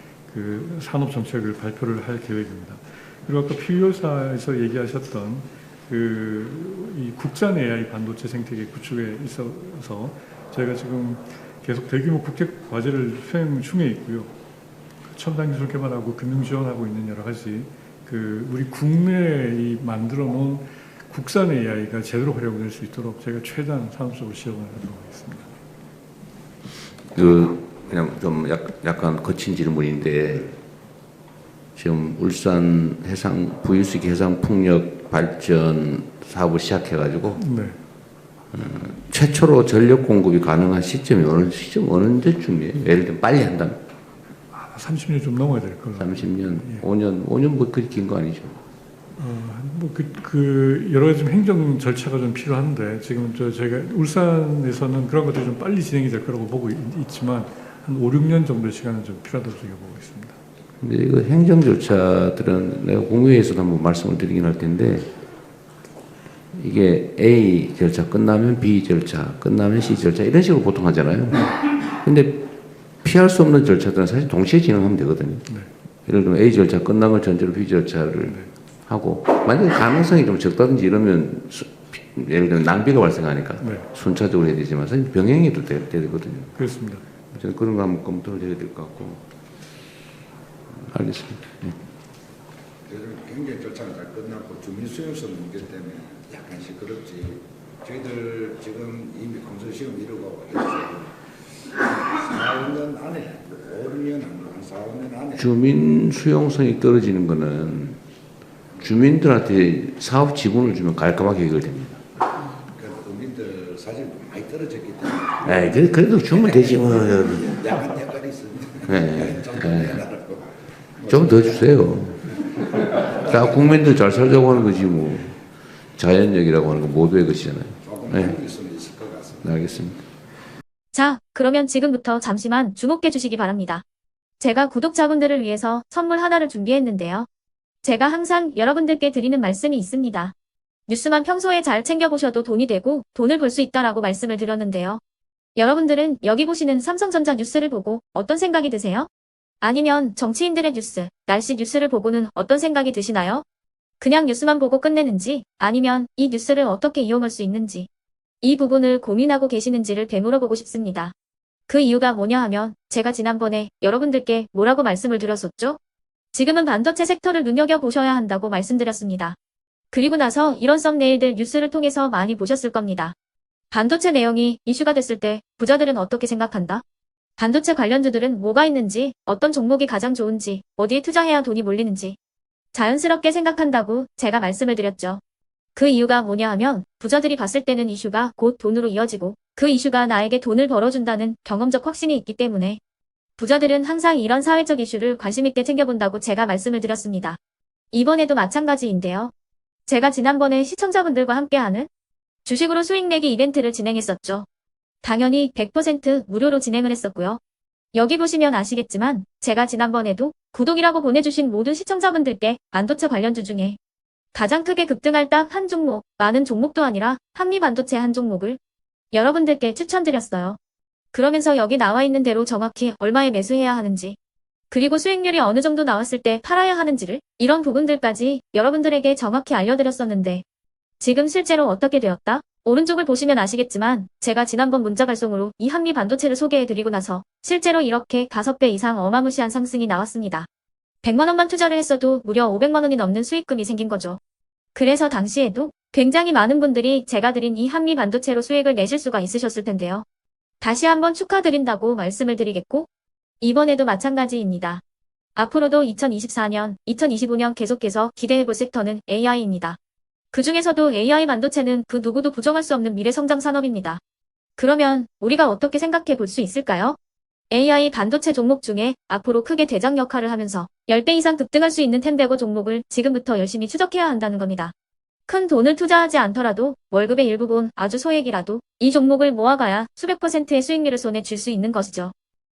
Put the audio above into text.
그 산업 정책을 발표를 할 계획입니다. 그리고 아까 피요사에서 얘기하셨던 그이 국산 AI 반도체 생태계 구축에 있어서 저희가 지금 계속 대규모 국제 과제를 수행 중에 있고요. 첨단 기술 개발하고 금융 지원하고 있는 여러 가지 그 우리 국내에 이 만들어 놓은 국산 AI가 제대로 활용될 수 있도록 제가 최대한 산업적으로 지원을 하도록 하겠습니다. 그 그냥 좀 약, 약간 거친 질문인데 지금 울산 해상 부유수기 해상 풍력 발전 사업을 시작해가지고 네. 최초로 전력 공급이 가능한 시점이 어느 시점 어느 때쯤이에요? 예를 들면 빨리 한다면 아, 30년 좀 넘어야 될 걸로. 30년, 5년, 5년 뭐 그렇게 긴 거 아니죠? 어, 뭐그 그 여러 가지 좀 행정 절차가 좀 필요한데 지금 저 저희가 울산에서는 그런 것들이 좀 빨리 진행이 될 거라고 보고 있, 있지만 한 5, 6년 정도의 시간은 좀 필요하다고 저희가 보고 있습니다. 근데 이거 행정 절차들은 내가 공유회에서도 한번 말씀을 드리긴 할 텐데 이게 A 절차 끝나면 B 절차 끝나면 C 절차 이런 식으로 보통 하잖아요. 근데 피할 수 없는 절차들은 사실 동시에 진행하면 되거든요. 네. 예를 들면 A 절차 끝난 걸 전제로 B 절차를 하고 만약에 가능성이 좀 적다든지 이러면 수- 예를 들면 낭비가 발생하니까 네, 순차적으로 해야 되지만 사실 병행해도 돼, 돼야 되거든요. 그렇습니다. 저는 그런 거 한번 검토를 해야 될 것 같고 알겠습니다. 네. 요즘 행정 절차가 잘 끝났고 주민 수용성 문제 때문에 약간 시끄럽지. 저희들 지금 이미 컨소시엄 이루고 있어요. 4, 5년 안에, 5, 6년 안, 한 4, 5년 안에 주민 수용성이 떨어지는 거는 주민들한테 사업 지분을 주면 깔끔하게 해결됩니다. 그 국민들 사실 많이 떨어졌기 때문에 에이, 그래- 그래도 주면 되지 뭐. 약간 약간 있습니다. 네, 좀 더 주세요. 다 국민들 잘 살자고 하는 거지 뭐. 자연력이라고 하는 건 모두의 것이잖아요. 네, 알겠습니다. 자, 그러면 지금부터 잠시만 주목해 주시기 바랍니다. 제가 구독자분들을 위해서 선물 하나를 준비했는데요. 제가 항상 여러분들께 드리는 말씀이 있습니다. 뉴스만 평소에 잘 챙겨보셔도 돈이 되고 돈을 벌 수 있다라고 말씀을 드렸는데요. 여러분들은 여기 보시는 삼성전자 뉴스를 보고 어떤 생각이 드세요? 아니면 정치인들의 뉴스, 날씨 뉴스를 보고는 어떤 생각이 드시나요? 그냥 뉴스만 보고 끝내는지 아니면 이 뉴스를 어떻게 이용할 수 있는지 이 부분을 고민하고 계시는지를 되물어보고 싶습니다. 그 이유가 뭐냐 하면 제가 지난번에 여러분들께 뭐라고 말씀을 드렸었죠? 지금은 반도체 섹터를 눈여겨보셔야 한다고 말씀드렸습니다. 그리고 나서 이런 썸네일들 뉴스를 통해서 많이 보셨을 겁니다. 반도체 내용이 이슈가 됐을 때 부자들은 어떻게 생각한다? 반도체 관련주들은 뭐가 있는지, 어떤 종목이 가장 좋은지, 어디에 투자해야 돈이 몰리는지 자연스럽게 생각한다고 제가 말씀을 드렸죠. 그 이유가 뭐냐 하면 부자들이 봤을 때는 이슈가 곧 돈으로 이어지고 그 이슈가 나에게 돈을 벌어준다는 경험적 확신이 있기 때문에 부자들은 항상 이런 사회적 이슈를 관심있게 챙겨본다고 제가 말씀을 드렸습니다. 이번에도 마찬가지인데요. 제가 지난번에 시청자분들과 함께하는 주식으로 수익 내기 이벤트를 진행했었죠. 당연히 100% 무료로 진행을 했었고요. 여기 보시면 아시겠지만 제가 지난번에도 구독이라고 보내주신 모든 시청자분들께 반도체 관련주 중에 가장 크게 급등할 딱 한 종목, 많은 종목도 아니라 한미 반도체 한 종목을 여러분들께 추천드렸어요. 그러면서 여기 나와 있는 대로 정확히 얼마에 매수해야 하는지, 그리고 수익률이 어느 정도 나왔을 때 팔아야 하는지를 이런 부분들까지 여러분들에게 정확히 알려드렸었는데 지금 실제로 어떻게 되었다? 오른쪽을 보시면 아시겠지만 제가 지난번 문자 발송으로 이 한미 반도체를 소개해드리고 나서 실제로 이렇게 5배 이상 어마무시한 상승이 나왔습니다. 100만 원만 투자를 했어도 무려 500만 원이 넘는 수익금이 생긴 거죠. 그래서 당시에도 굉장히 많은 분들이 제가 드린 이 한미 반도체로 수익을 내실 수가 있으셨을 텐데요. 다시 한번 축하드린다고 말씀을 드리겠고, 이번에도 마찬가지입니다. 앞으로도 2024년, 2025년 계속해서 기대해볼 섹터는 AI입니다. 그 중에서도 AI 반도체는 그 누구도 부정할 수 없는 미래 성장 산업입니다. 그러면 우리가 어떻게 생각해 볼 수 있을까요? AI 반도체 종목 중에 앞으로 크게 대장 역할을 하면서 10배 이상 급등할 수 있는 텐베고 종목을 지금부터 열심히 추적해야 한다는 겁니다. 큰 돈을 투자하지 않더라도 월급의 일부분 아주 소액이라도 이 종목을 모아가야 수백 퍼센트의 수익률을 손에 쥘 수 있는 것이죠.